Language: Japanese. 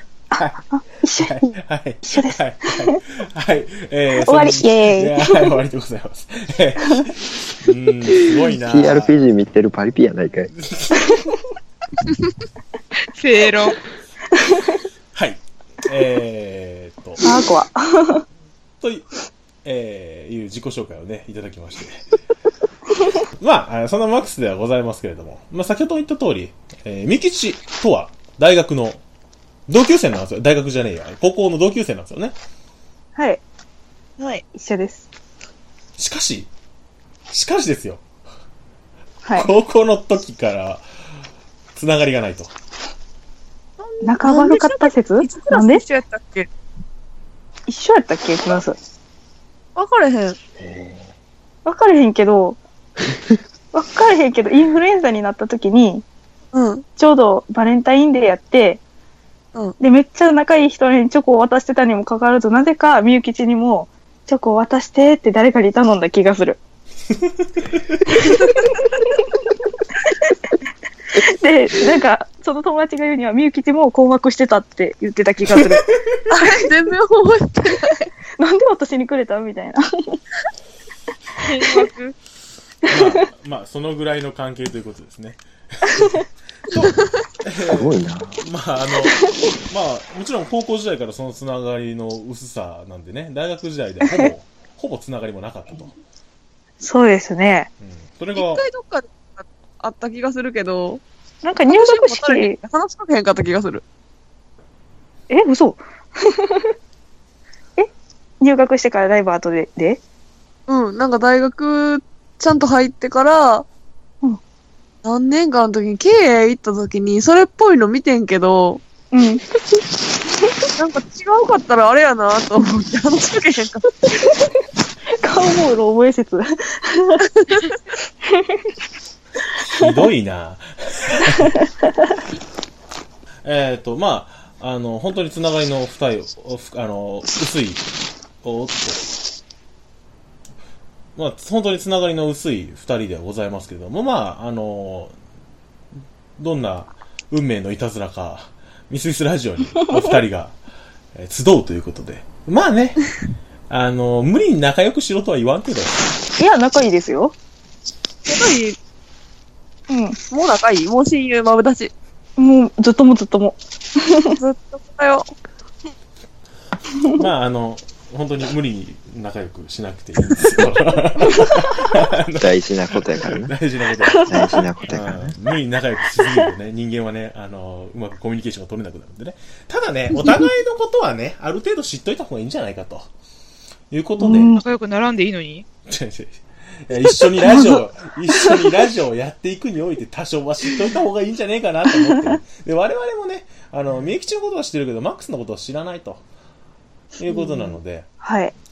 私一緒に。はい。一緒ですはい。はい。はいえー終わりそんなイエーイいやはい、終わりでございます。えーうん、すごいな。 TRPG 見てるパリピやないかい。正論。はい。えーっと、あーこは。とい、えー、いう自己紹介をね、いただきまして。 まああの、そんなマックスではございますけれども、まあ、先ほど言った通り、えー、三吉とは大学の同級生なんですよ。大学じゃねえや。高校の同級生なんですよね。はい、はい。一緒です。しかし、しかしですよ。はい。高校の時から、つながりがないと。仲悪かった説なんで一緒やったっけ一緒やったっけクラス。分からへん。わかれへんけ ど、わかれへんけど、インフルエンザになった時に、 うん。ちょうどバレンタインデーやって、うんで、めっちゃ仲いい人にチョコを渡してたにもかかわらず、なぜかみゆきちにも、チョコを渡してって誰かに頼んだ気がする。で、なんか、その友達が言うには、みゆきちも困惑してたって言ってた気が する。あれ、全然覚えてない。なんで私にくれたみたいな。変惑。まあ、まあ、そのぐらいの関係ということですね。とすごいな。まあ、あの、まあ、もちろん高校時代からそのつながりの薄さなんでね、大学時代ではほぼ、ほぼつながりもなかったと。うん、そうですね。それが、一回どっかであった気がするけど、なんか入学式、話しかけへんかった気がする。え、 嘘え入学してからだいぶ後ででうん、なんか大学ちゃんと入ってから、うん何年かの時に経営行った時に、それっぽいの見てんけど、うん。なんか違うかったらあれやなと思って話しかけへんかった。カウボーイの覚え説。ひどいな。 えっと、まあ、あの、本当につながりの深い、おふあの、薄い、おっと。まあ、本当につながりの薄い二人ではございますけれども、まあ、あの、どんな運命のいたずらか、ミスミスラジオにお二人が、 えー集うということで。まあね、あの、無理に仲良くしろとは言わんけど、いや、仲いいですよ。やっうん。ぱり、もう仲いいもう親友、マブダチ。もう、ずっともずっとも。ずっとだよ。まあ、あの、本当に無理に仲良くしなくていいんですよ。大事なことやからな。大事なことは。大事なことやからうな。ん無理に仲良くしすぎるとね、人間はね、あの、うまくコミュニケーションが取れなくなるんでね。ただね、お互いのことはね、ある程度知っといた方がいいんじゃないかと。 いうことで、うん仲良く並んでいいのにいや一緒にラジオ、一緒にラジオをやっていくにおいて多少は知っといた方がいいんじゃねえかなと思ってる。で、我々もね、あの、みゆきちのことは知ってるけど、マックスのことは知らないと。いうことなので、はい。